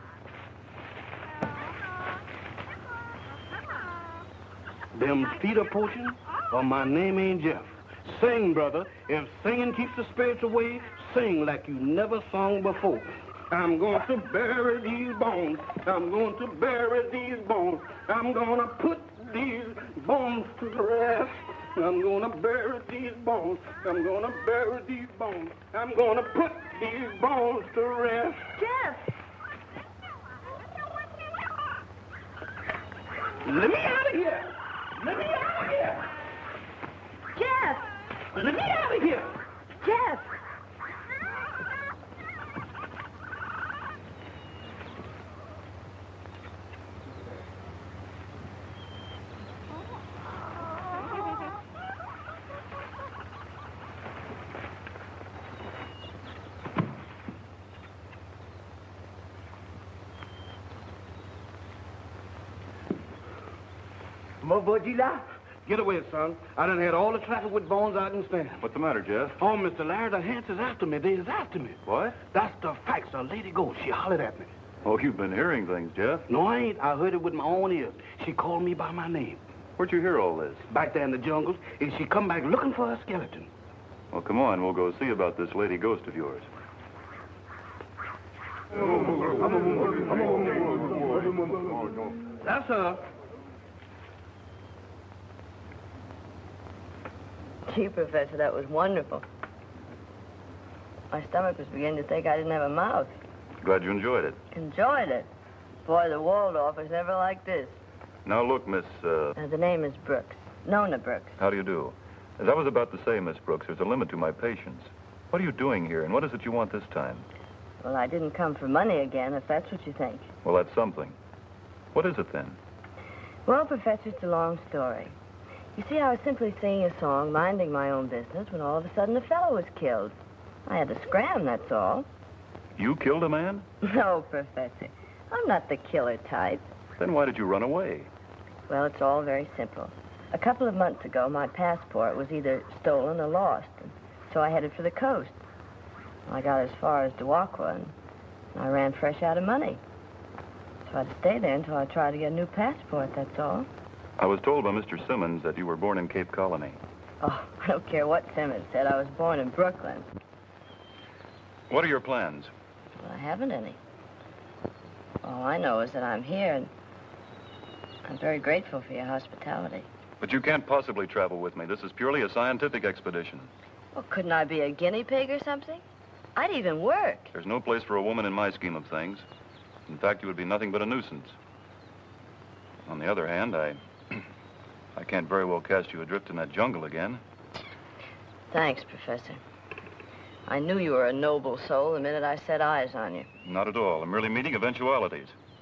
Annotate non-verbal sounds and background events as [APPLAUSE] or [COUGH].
Them feet are poaching, or my name ain't Jeff. Sing, brother. If singing keeps the spirits away, sing like you never sung before. I'm going to bury these bones. I'm going to bury these bones. I'm going to put these bones to rest. I'm going to bury these bones. I'm going to bury these bones. I'm going to put these bones to rest. Jeff! Let me out of here. Let me out of here. Jeff! Let me out of here. Jeff! Mobojila? Get away, son. I done had all the traffic with bones I can stand. What's the matter, Jeff? Oh, Mr. Larry, the hands is after me. They is after me. What? That's the facts. A lady ghost. She hollered at me. Oh, you've been hearing things, Jeff. No, I ain't. I heard it with my own ears. She called me by my name. Where'd you hear all this? Back there in the jungles, and she come back looking for a skeleton. Well, come on. We'll go see about this lady ghost of yours. That's her. Gee, Professor, that was wonderful. My stomach was beginning to think I didn't have a mouth. Glad you enjoyed it. Enjoyed it. Boy, the Waldorf was never like this. Now, look, Miss, uh, Uh, the name is Brooks. Nona Brooks. how do you do? As I was about to say, Miss Brooks, there's a limit to my patience. What are you doing here, and what is it you want this time? Well, I didn't come for money again, if that's what you think. Well, that's something. What is it, then? Well, Professor, it's a long story. You see, I was simply singing a song, minding my own business, when all of a sudden a fellow was killed. I had to scram, that's all. You killed a man? [LAUGHS] No, Professor. I'm not the killer type. Then why did you run away? Well, it's all very simple. A couple of months ago, my passport was either stolen or lost, and so I headed for the coast. I got as far as Duakwa, and I ran fresh out of money. So I'd stay there until I tried to get a new passport, that's all. I was told by Mr. Simmons that you were born in Cape Colony. Oh, I don't care what Simmons said. I was born in Brooklyn. What are your plans? Well, I haven't any. All I know is that I'm here, and I'm very grateful for your hospitality. But you can't possibly travel with me. This is purely a scientific expedition. Well, couldn't I be a guinea pig or something? I'd even work. There's no place for a woman in my scheme of things. In fact, you would be nothing but a nuisance. On the other hand, I... I can't very well cast you adrift in that jungle again. Thanks, Professor. I knew you were a noble soul the minute I set eyes on you. Not at all. I'm merely meeting eventualities.